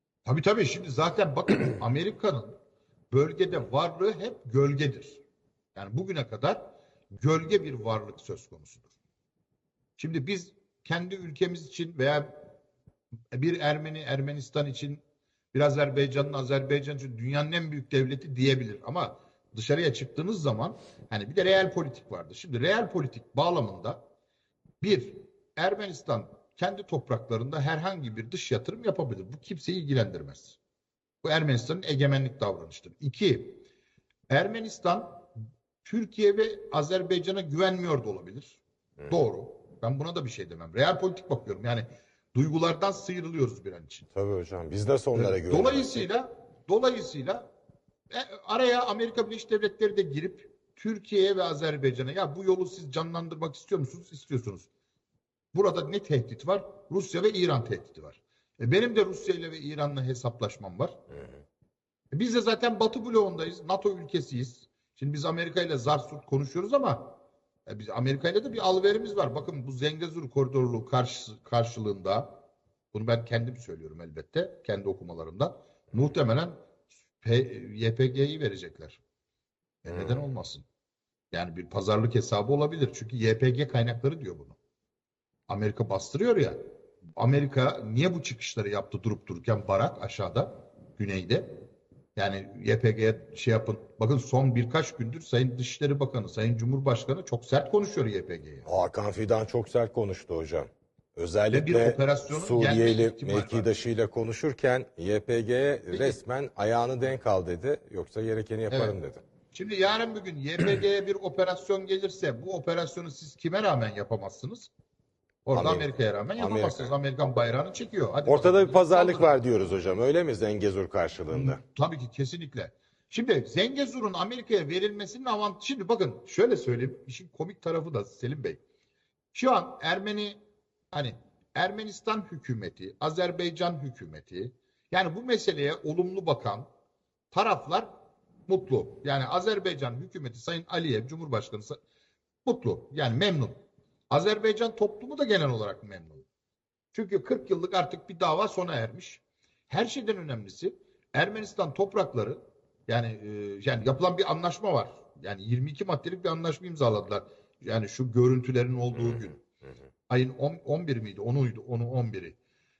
Tabii tabii şimdi zaten bakın Amerika'nın bölgede varlığı hep gölgedir. Yani bugüne kadar gölge bir varlık söz konusudur. Şimdi biz kendi ülkemiz için veya bir Ermeni Ermenistan için bir Azerbaycan'ın Azerbaycan için dünyanın en büyük devleti diyebilir ama dışarıya çıktığınız zaman hani bir de real politik vardır. Şimdi real politik bağlamında bir Ermenistan kendi topraklarında herhangi bir dış yatırım yapabilir. Bu kimseyi ilgilendirmez. Bu Ermenistan'ın egemenlik davranışıdır. İki, Ermenistan Türkiye ve Azerbaycan'a güvenmiyor da olabilir. Doğru. Ben buna da bir şey demem. Real politik bakıyorum. Yani duygulardan sıyrılıyoruz bir an için. Tabii hocam. Biz nasıl onlara güvenemeyiz? Dolayısıyla dolayısıyla e, araya Amerika Birleşik Devletleri de girip Türkiye'ye ve Azerbaycan'a ya bu yolu siz canlandırmak istiyor musunuz? İstiyorsunuz. Burada ne tehdit var? Rusya ve İran tehdidi var. E, benim de Rusya ile ve İran'la hesaplaşmam var. E, biz de zaten Batı bloğundayız. NATO ülkesiyiz. Şimdi biz Amerika ile zar surt konuşuyoruz ama e, biz Amerika ile de bir alverimiz var. Bakın bu Zengezur koridoru karşı, karşılığında bunu ben kendim söylüyorum elbette. Kendi okumalarımdan. Muhtemelen YPG'yi verecekler. E neden olmasın? Yani bir pazarlık hesabı olabilir. Çünkü YPG kaynakları diyor bunu. Amerika bastırıyor ya. Amerika niye bu çıkışları yaptı durup dururken Barak aşağıda, güneyde? Yani YPG'ye şey yapın. Bakın son birkaç gündür Sayın Dışişleri Bakanı, Sayın Cumhurbaşkanı çok sert konuşuyor YPG'ye. Hakan Fidan çok sert konuştu hocam. Bir Özellikle gelme Suriyeli mevkidaşıyla konuşurken YPG'ye resmen ayağını denk al dedi. Yoksa gerekeni yaparım dedi. Şimdi yarın bir gün YPG'ye bir operasyon gelirse bu operasyonu siz kime rağmen yapamazsınız? Orada Amerika. Amerika'ya rağmen yapamazsınız. Amerikan bayrağını çekiyor. Hadi Ortada bakalım. bir pazarlık Saldırın. var diyoruz hocam. Öyle mi Zengezur karşılığında? Tabii ki kesinlikle. Şimdi Zengezur'un Amerika'ya verilmesinin avantajı şimdi bakın şöyle söyleyeyim işin komik tarafı da Selim Bey. Şu an Ermeni hani Ermenistan hükümeti, Azerbaycan hükümeti yani bu meseleye olumlu bakan taraflar mutlu. Yani Azerbaycan hükümeti Sayın Aliyev Cumhurbaşkanı mutlu. Yani memnun. Azerbaycan toplumu da genel olarak memnun. Çünkü 40 yıllık artık bir dava sona ermiş. Her şeyden önemlisi Ermenistan toprakları yani e, yani yapılan bir anlaşma var. Yani 22 maddelik bir anlaşma imzaladılar. Yani şu görüntülerin olduğu gün. Ayın 10, 11 miydi? 10'uydu. Onu 11'i.